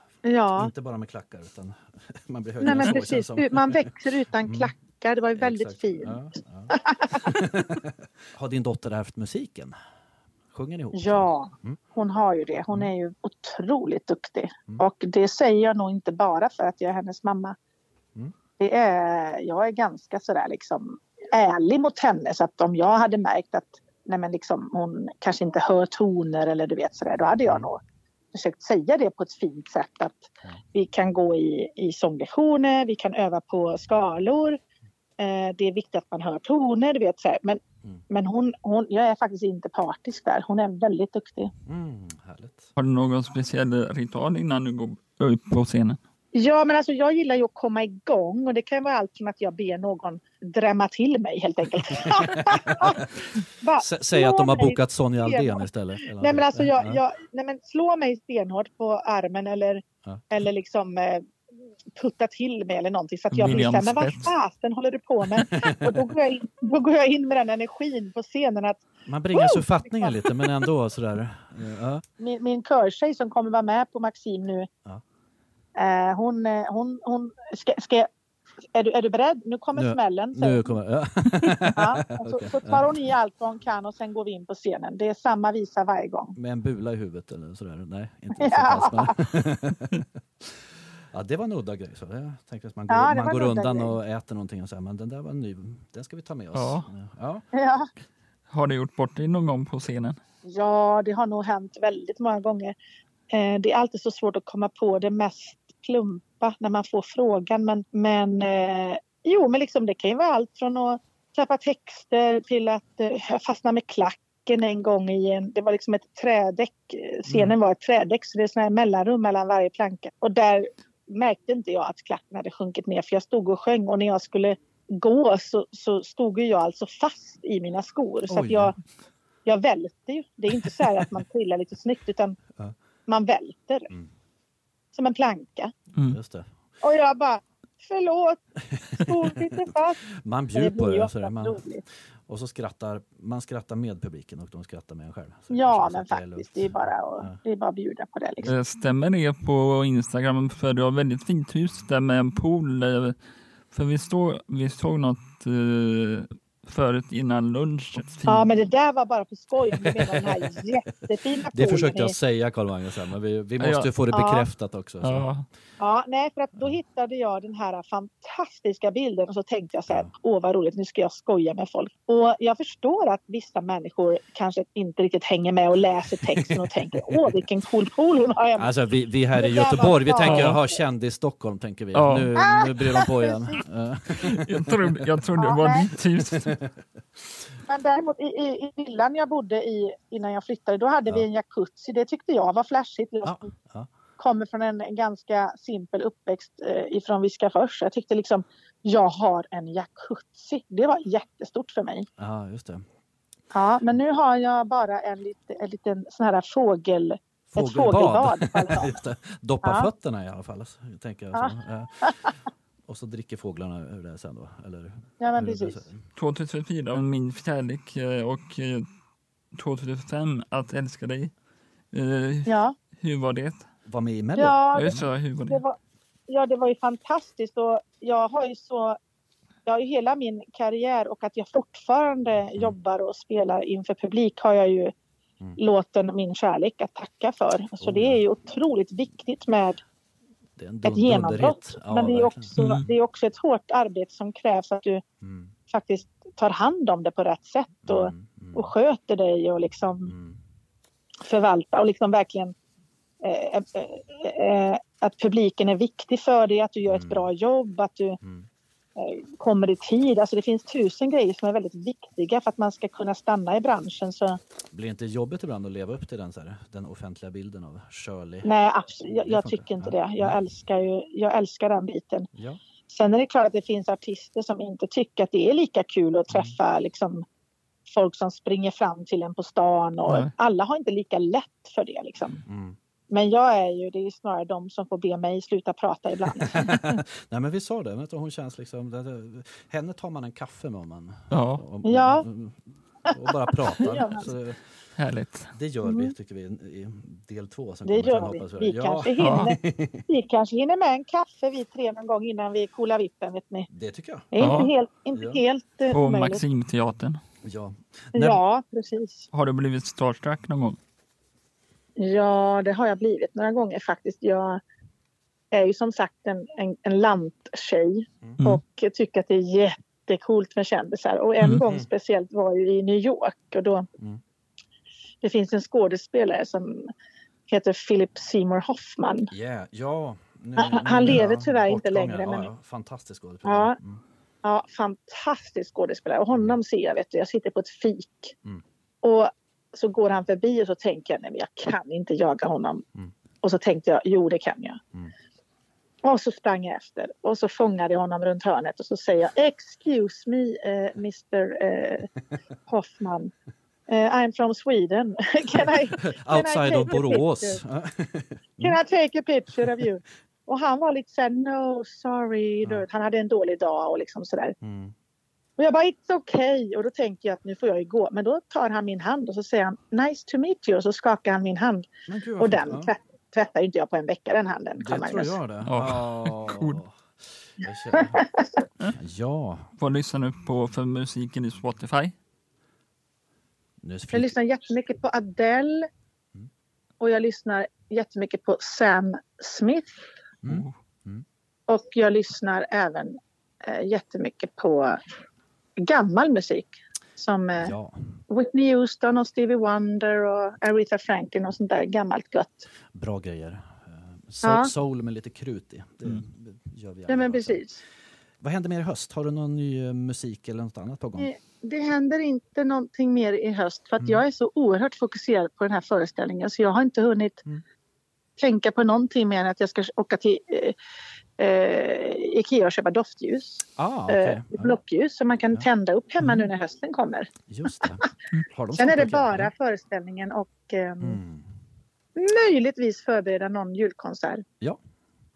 Ja. Inte bara med klackar utan man blir högre Nej, men precis. Som. Man växer utan mm. klackar. Det var ju väldigt Exakt. fint. Ja, ja. Har din dotter haft musiken? Ni ihop? Ja, mm. hon har ju det. Hon mm. är ju otroligt duktig. Mm. Och det säger jag nog inte bara för att jag är hennes mamma. Mm. Det är, jag är ganska sådär liksom ärlig mot henne så att om jag hade märkt att nej men liksom, hon kanske inte hör toner eller du vet sådär, då hade jag mm. nog försökt säga det på ett fint sätt att vi kan gå i, i sånglektioner, vi kan öva på skalor. Eh, det är viktigt att man hör toner, du vet så här. Men Mm. Men hon, hon, jag är faktiskt inte partisk där. Hon är väldigt duktig. Mm, härligt. Har du någon speciell ritual innan du går upp på scenen? Ja, men alltså jag gillar ju att komma igång och det kan vara allt från att jag ber någon drämma till mig helt enkelt. Säg att de har bokat Sonja Aldén istället. Nej men alltså jag, jag, nej, men slå mig stenhårt på armen eller, ja. eller liksom eh, putta till mig eller någonting så att jag blir såhär, men vad fasen håller du på med? och då går, jag in, då går jag in med den energin på scenen att man bringas ur fattningen lite men ändå sådär. Ja. Min, min körtjej som kommer vara med på Maxim nu, ja. eh, hon, eh, hon, hon ska, ska är du, är du beredd? Nu kommer nu, smällen. Nu kommer, ja. ja så, okay, så, tar hon i allt vad hon kan och sen går vi in på scenen. Det är samma visa varje gång. Med en bula i huvudet eller sådär? Nej, inte så pass. Ja, det var en udda grej. Så jag tänkte att man går, ja, man går undan grej. och äter någonting och så här, men den där var ny. Den ska vi ta med oss. Ja. Ja. ja. Har du gjort bort dig någon gång på scenen? Ja, det har nog hänt väldigt många gånger. Eh, det är alltid så svårt att komma på det mest plumpa när man får frågan. Men, men eh, jo, men liksom det kan ju vara allt från att tappa texter till att eh, fastna med klack en gång i en, det var liksom ett trädäck, scenen mm. var ett trädäck så det är sådana här mellanrum mellan varje planka. Och där märkte inte jag att klacken hade sjunkit ner för jag stod och sjöng och när jag skulle gå så, så stod jag alltså fast i mina skor. Så att jag, jag välter ju. Det är inte så att man trillar lite snyggt utan ja. man välter. Mm. Som en planka. Mm. Just det. Och jag bara, förlåt, skor sitter fast. Man bjuder på det. Så det man, och så skrattar man skrattar med publiken och de skrattar med en själv. Så ja, men faktiskt. Det är, bara att, ja. det är bara att bjuda på det. Liksom. Stämmer det på Instagram? För du har väldigt fint hus där med en pool. För vi, stod, vi såg något eh, förut innan lunch. Ja, men det där var bara på skoj. Med den här jättefina Det försökte jag säga Carl Magnus, men vi, vi måste ja. få det bekräftat också. Ja. ja, nej, för att då hittade jag den här fantastiska bilden och så tänkte jag så här, åh vad roligt, nu ska jag skoja med folk. Och jag förstår att vissa människor kanske inte riktigt hänger med och läser texten och tänker, åh vilken cool pool hon har. Alltså vi, vi här i Göteborg, vi tänker ha kändis Stockholm, tänker vi. Ja. Nu, nu bryr de på igen. jag trodde, jag trodde det var ditt hus. Men däremot i, i, i villan jag bodde i innan jag flyttade, då hade ja. vi en jacuzzi. Det tyckte jag var flashigt. Jag ja. Ja. kommer från en ganska simpel uppväxt eh, ifrån Viskafors. Jag tyckte liksom, jag har en jacuzzi. Det var jättestort för mig. Ja, just det. Ja, men nu har jag bara en, lite, en liten sån här fågel... Fågelbad. Ett fågelbad. Doppa ja. fötterna i alla fall. Tänker jag. Ja. Och så dricker fåglarna ur det sen då? Eller, ja, men precis. 2004, Min kärlek eh, och 2005, eh, Att älska dig. Eh, ja. Hur var det? Var med i Mello? Ja, det, så, hur var det? det var, ja, det var ju fantastiskt och jag har ju så jag har ju hela min karriär och att jag fortfarande mm. jobbar och spelar inför publik har jag ju mm. låten Min kärlek att tacka för. Så oh, det är ju otroligt viktigt med ett genombrott. Ja, men det är, också, mm. det är också ett hårt arbete som krävs att du mm. faktiskt tar hand om det på rätt sätt och, mm. mm. och sköter dig och liksom mm. förvaltar och liksom verkligen eh, eh, eh, att publiken är viktig för dig, att du gör ett mm. bra jobb, att du Eh, kommer i tid. Alltså det finns tusen grejer som är väldigt viktiga för att man ska kunna stanna i branschen. Så... Blir det inte jobbigt ibland att leva upp till den, så här, den offentliga bilden av Shirley? Nej, absolut. Jag, jag tycker inte det. Jag älskar, ju, jag älskar den biten. Ja. Sen är det klart att det finns artister som inte tycker att det är lika kul att träffa mm. liksom, folk som springer fram till en på stan. Och alla har inte lika lätt för det. Liksom. Mm. Men jag är ju, det är snarare de som får be mig sluta prata ibland. Nej men vi sa det, vet du, hon känns liksom, det, henne tar man en kaffe med om man ja. Om, ja. och bara pratar. Så, Härligt. Det gör vi mm. tycker vi i del två. Som det gör vi. Vi, ja. kanske hinner, vi kanske hinner med en kaffe vi tre någon gång innan vi coolar vippen. Vet ni. Det tycker jag. Det är ja. inte helt, inte ja. helt uh, På Maximteatern. Ja. ja, precis. Har du blivit starstruck någon gång? Ja, det har jag blivit några gånger faktiskt. Jag är ju som sagt en, en, en lanttjej mm. och tycker att det är jättekult med kändisar. Och en mm. gång speciellt var ju i New York och då mm. det finns en skådespelare som heter Philip Seymour Hoffman. Yeah, ja, nu, han, nu, han lever tyvärr inte längre. Men... Ja, fantastisk skådespelare. Ja, mm. ja, fantastisk skådespelare. Och honom ser jag, vet du, jag sitter på ett fik. Mm. Och så går han förbi och så tänker jag, nej men jag kan inte jaga honom. Mm. Och så tänkte jag, jo det kan jag. Mm. Och så sprang jag efter och så fångade jag honom runt hörnet och så säger jag Excuse me uh, Mr uh, Hoffman. Uh, I'm from Sweden. can I, can Outside I of Borås. can I take a picture of you? Och han var lite såhär, no sorry. Ja. Han hade en dålig dag och liksom sådär. Mm. Och jag bara, it's okay. Och då tänker jag att nu får jag ju gå. Men då tar han min hand och så säger han, nice to meet you. Och så skakar han min hand. och den ja. tvätt, tvättar inte jag på en vecka den handen. Det tror jag det. Oh. Cool. ja. Vad lyssnar du på för musiken i Spotify? Jag lyssnar jättemycket på Adele. Mm. Och jag lyssnar jättemycket på Sam Smith. Mm. Mm. Och jag lyssnar även äh, jättemycket på gammal musik. Som eh, ja. Whitney Houston och Stevie Wonder och Aretha Franklin och sånt där gammalt gött. Bra grejer. Eh, soul, ja. soul med lite krut i. Det, mm. gör vi Ja men precis. Vad händer mer i höst? Har du någon ny eh, musik eller något annat på gång? Det händer inte någonting mer i höst för att mm. jag är så oerhört fokuserad på den här föreställningen så jag har inte hunnit mm. tänka på någonting mer än att jag ska åka till eh, eh, Ikea och köpa doftljus. Ah, okay. eh, blockljus som man kan ja. tända upp hemma nu mm. när hösten kommer. Just det. Har de Sen är det bara ja. föreställningen och eh, mm. möjligtvis förbereda någon julkonsert. Ja,